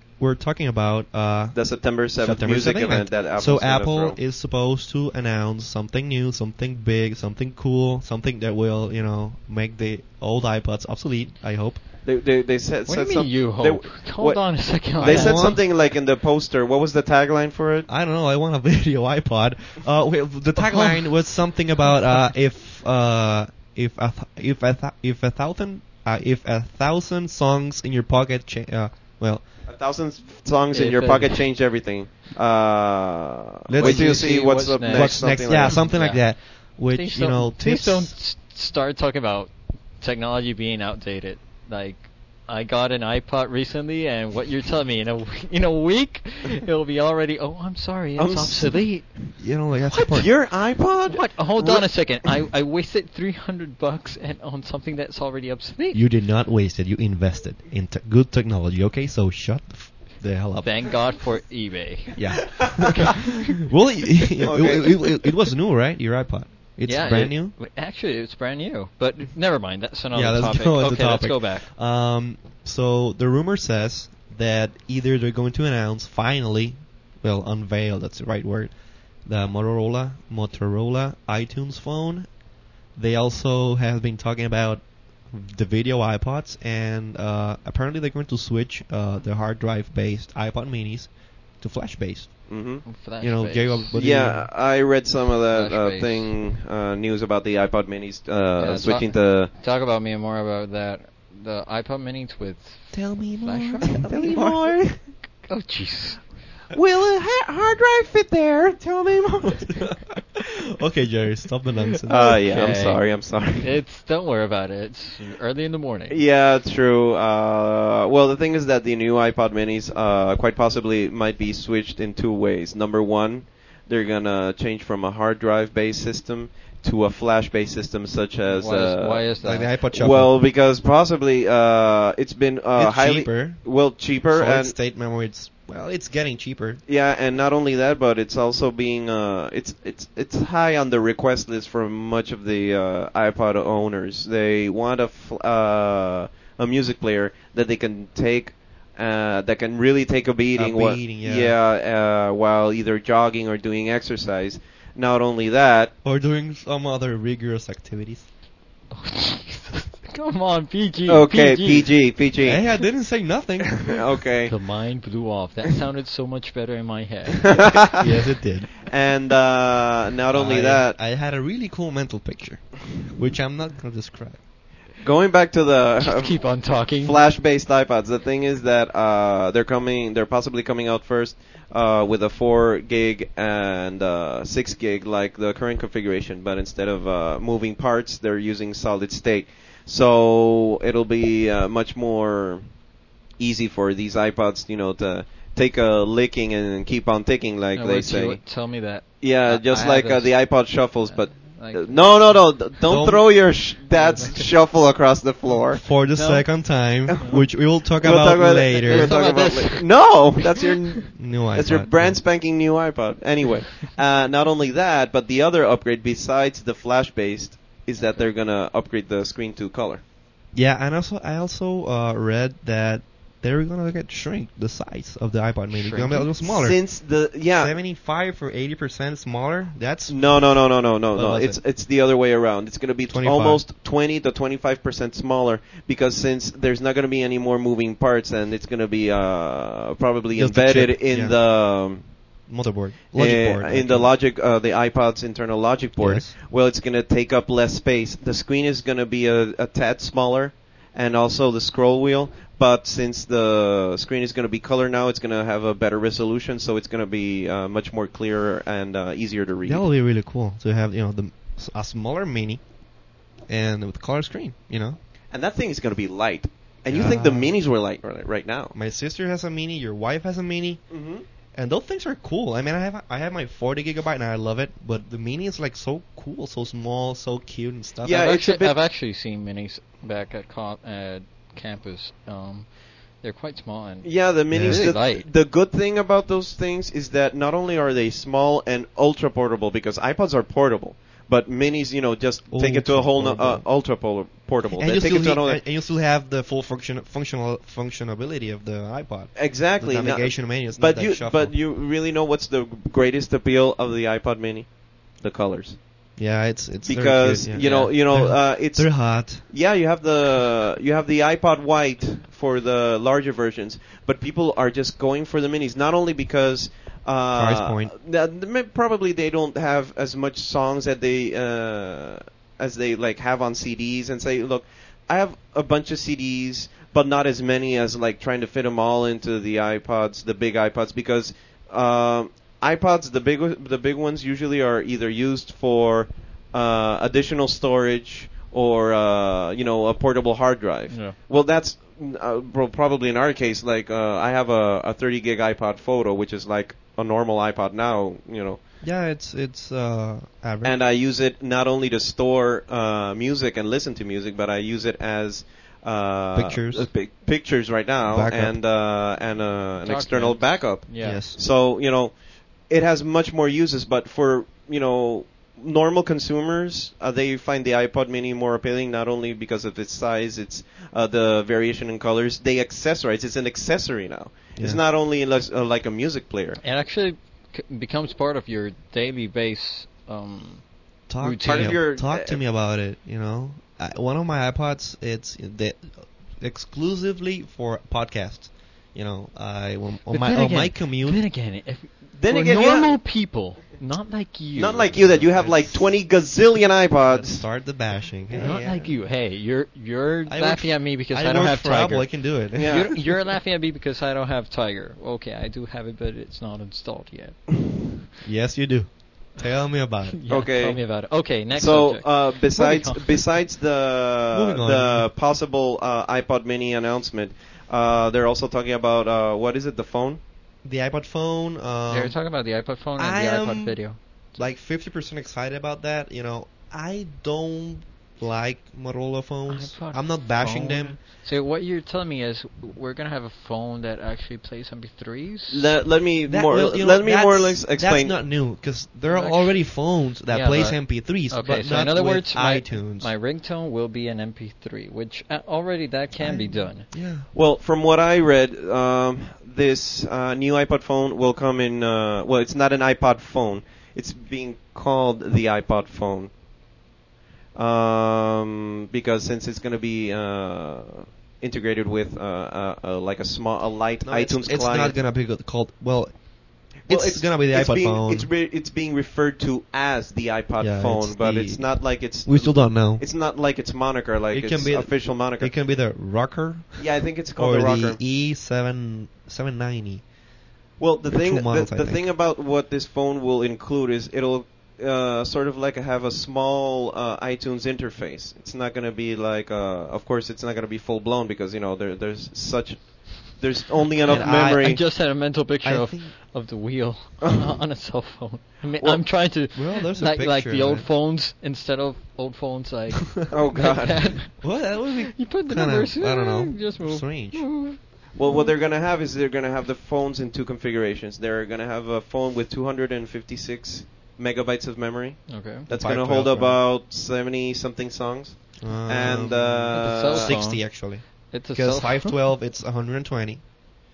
we're talking about uh. The September seventh September music 7th. event that Apple's so gonna Apple throw. is supposed to announce something new, something big, something cool, something that will, you know, make the old iPods obsolete. I hope. They, they, they said, What do you mean said some- you they- hope? Hold what- on a second. They I said want- something like in the poster. What was the tagline for it? I don't know. I want a video iPod. Uh, wait, the tagline was something about uh, if uh, if a th- if a th- if a thousand uh, if a thousand songs in your pocket. Cha- uh, well, A thousand s- songs in If your it- pocket change everything. Uh, Let's wait till you see what's, up next. what's next? something yeah, like that. something like Yeah. that. Which Please you don't- know, please tips. don't s- start talking about technology being outdated. Like, I got an iPod recently, and what you're telling me in a w- in a week, it'll be already. Oh, I'm sorry, it's I'm s- obsolete. You know, like that's the What? point. Your iPod? What? Hold on a second. I, I wasted 300 bucks and on something that's already obsolete. You did not waste it. You invested in te- good technology. Okay, so shut the, f- the hell up. Thank God for eBay. Yeah. well, it, it, Okay. it- it- it was new, right? Your iPod. It's yeah, brand it- new. w- Actually, it's brand new. But never mind. That's another yeah, let's topic. go on okay, the topic. let's go back. Um, so the rumor says that either they're going to announce finally, well, unveil. That's the right word. The Motorola Motorola iTunes phone. They also have been talking about the video iPods, and uh, apparently they're going to switch uh, the hard drive based iPod Minis to flash based. hmm Flash You know, base. Jacob, what do you- Yeah, I read some of that uh, Flashbase. thing uh, news about the iPod Minis uh, Yeah, switching ta- to. Talk about me more about that. The iPod minis with. Tell me more. Flash drive? Tell me more. Oh, jeez. Will a hard drive fit there? Tell me more. okay, Jerry, stop the nonsense. Uh, yeah, I'm Okay. sorry. I'm sorry. It's don't worry about it. It's early in the morning. Yeah, true. Uh, well, the thing is that the new iPod Minis uh, quite possibly might be switched in two ways. Number one, they're gonna change from a hard drive-based system to a flash-based system, such as why, uh, is, why is that? like the iPod Shuffle. well, because possibly uh, it's been uh, It's highly cheaper. well cheaper solid and state memory. It's well, it's getting cheaper. yeah, and not only that, but it's also being uh, it's it's it's high on the request list for much of the uh, iPod owners. They want a fl- uh, a music player that they can take. Uh, that can really take a beating, whi- beating, yeah. yeah, uh, while either jogging or doing exercise. Not only that, Or doing some other rigorous activities. Oh, Jesus. Come on, PG. okay, PG. PG, PG, Hey, I didn't say nothing. okay, The mind blew off. That sounded so much better in my head. yes, it did. and uh, not only I- that, I had a really cool mental picture, which I'm not gonna describe. going back to the Just keep on talking. flash-based iPods. The thing is that uh, they're coming, they're possibly coming out first uh, with a four gig and uh, six gig, like the current configuration. But instead of uh, moving parts, they're using solid state. So it'll be uh, much more easy for these iPods, you know, to take a licking and keep on ticking, like Now, they would you say. Tell me that. Yeah, I- I just have like uh, those. the iPod shuffles, but Like, uh, no, no, no! d- Don't, Don't- throw your sh- dad's shuffle across the floor. for the No. second time, which we will talk We'll about talk about it- later. we'll Talk talk about about this. later. No, that's your no, I That's your thought- brand spanking new iPod. Anyway, uh, not only that, but the other upgrade besides the flash based is that they're gonna upgrade the screen to color. Yeah, and also I also uh, read that they're gonna get shrink the size of the iPod Mini. It's gonna be a little smaller. Since the yeah. Seventy-five or eighty percent smaller. That's No, no, no, no, no, no, What no. was It's it? it's the other way around. It's gonna be t- 25. almost twenty to twenty five percent smaller because since there's not gonna be any more moving parts and it's gonna be uh probably Just the embedded chip, in yeah. the. um, motherboard, logic uh, board. in the actually. logic uh, the iPod's internal logic board. Yes. Well, it's going to take up less space. The screen is going to be a, a tad smaller, and also the scroll wheel. But since the screen is going to be color now, it's going to have a better resolution, so it's going to be uh, much more clearer and uh, easier to read. That would be really cool to have you know the a smaller Mini, and with color screen. You know, And that thing is going to be light. And you think the Yeah. minis were light right, right now? my sister has a Mini. Your wife has a Mini. Mm-hmm. And those things are cool. I mean, I have I have my 40 gigabyte and I love it, but the mini is like so cool, so small, so cute and stuff. Yeah, I've, it's a actually, bit- I've actually seen minis back at, co- at campus. Um, they're quite small and Yeah, the Yeah. minis. Really the, light. the good thing about those things is that not only are they small and ultra portable because iPods are portable, but minis, you know, just take it to a whole no, uh, Ultra-portable. ultra pol- portable. and they you, take still it to e-, hea- another. and and you still have the full function functional functionality of the iPod. Exactly. The no- navigation menu is not but that you, shuffle. but you really know what's the greatest appeal of the iPod Mini? The colors, Yeah, it's it's very because cute, yeah. you know, Yeah. you know, They're- uh, it's they're hot. Yeah, you have the you have the iPod White for the larger versions, but people are just going for the minis. Not only because uh, Price point. th- th- may- probably they don't have as much songs that they uh, as they like have on CDs and say, look, I have a bunch of CDs, but not as many as like trying to fit them all into the iPods, the big iPods, because um iPods, the big o- the big ones usually are either used for uh, additional storage or uh, you know a portable hard drive. Yeah. Well, that's uh, pro- probably in our case. Like uh, I have a, a 30 gig iPod Photo, which is like a normal iPod now, you know, Yeah, it's it's uh average. and I use it not only to store uh, music and listen to music, but I use it as uh, Pictures. uh, pic- pictures right now, Backup. and uh, and uh, an external Documents. backup. yeah. Yes. So you know, it has much more uses, but for you know normal consumers, uh, they find the iPod Mini more appealing not only because of its size, it's uh, the variation in colors. They accessorize; it's an accessory now. It's Yeah. not only like, uh, like a music player. It actually c- becomes part of your daily base. Um, talk to Part me, of your- talk to uh, me about it. You know, I, one of my iPods, it's the, exclusively for podcasts. You know, I on, on but my then on again, my commute. Then again, if, Then for again, yeah. normal people, not like you. Not like you that you have like 20 gazillion Let's iPods. start the bashing. Hey, Not yeah. like you. Hey, you're you're I work laughing f- at me because I, I, don't work have for Tiger. Apple. I can do it. Yeah. You're, you're laughing at me because I don't have Tiger. Okay, I do have it, but it's not installed yet. yes, you do. Tell me about it. Yeah, Okay. Tell me about it. Okay, next so subject. Uh, besides Moving on. besides the Moving on. the possible uh, iPod Mini announcement, uh, they're also talking about uh, what is it? The phone. The iPod phone. Um, They were talking about the iPod phone and I the am- iPod video. like 50% excited about that. You know, I don't like Motorola phones. iPod I'm not bashing phone. them. So what you're telling me is we're gonna have a phone that actually plays MP3s. Let, let me more well, you know, let me more or that's- less explain. That's not new because there are Like- already phones that Yeah, plays but- MP3s, okay, but so not in other with words, my, iTunes. my ringtone will be an MP3, which uh, already that can be done. yeah. Well, from what I read, um, this uh, new iPod phone will come in. Uh, well, it's not an iPod phone. It's being called the iPod phone um, because since it's going to be uh, integrated with uh, uh, uh, like a small, a light No, it's, iTunes it's client. not gonna be good called. Well, Well, it's, gonna be the it's iPod being, phone. It's, re- it's being referred to as the iPod Yeah, phone, it's but the- it's not like it's. we still don't know. It's not like its moniker, like It its can be- official moniker. It can be the rocker yeah, I think it's called or the rocker. E seven seven ninety. Well, the They're thing two models, the, I the think. thing about what this phone will include is it'll uh, sort of like have a small uh, iTunes interface. It's not going to be like, uh, of course, it's not going to be full blown because you know there, there's such There's only enough And I- memory. I just had a mental picture I of, think- of the wheel on a cell phone. I mean, Well- I'm trying to Well, there's a like like picture, the old man. phones instead of old phones like. oh like God. that. Well, that would be You put the kinda- numbers. I don't know, eh, Just move. strange. Move. Well, what they're gonna have is they're gonna have the phones in two configurations. They're gonna have a phone with 256 megabytes of memory. Okay. That's By gonna hold 12, right? about 70 something songs. uh, and The cell uh, phone. 60 Um, actually. It's a Because cell 512 it's 120.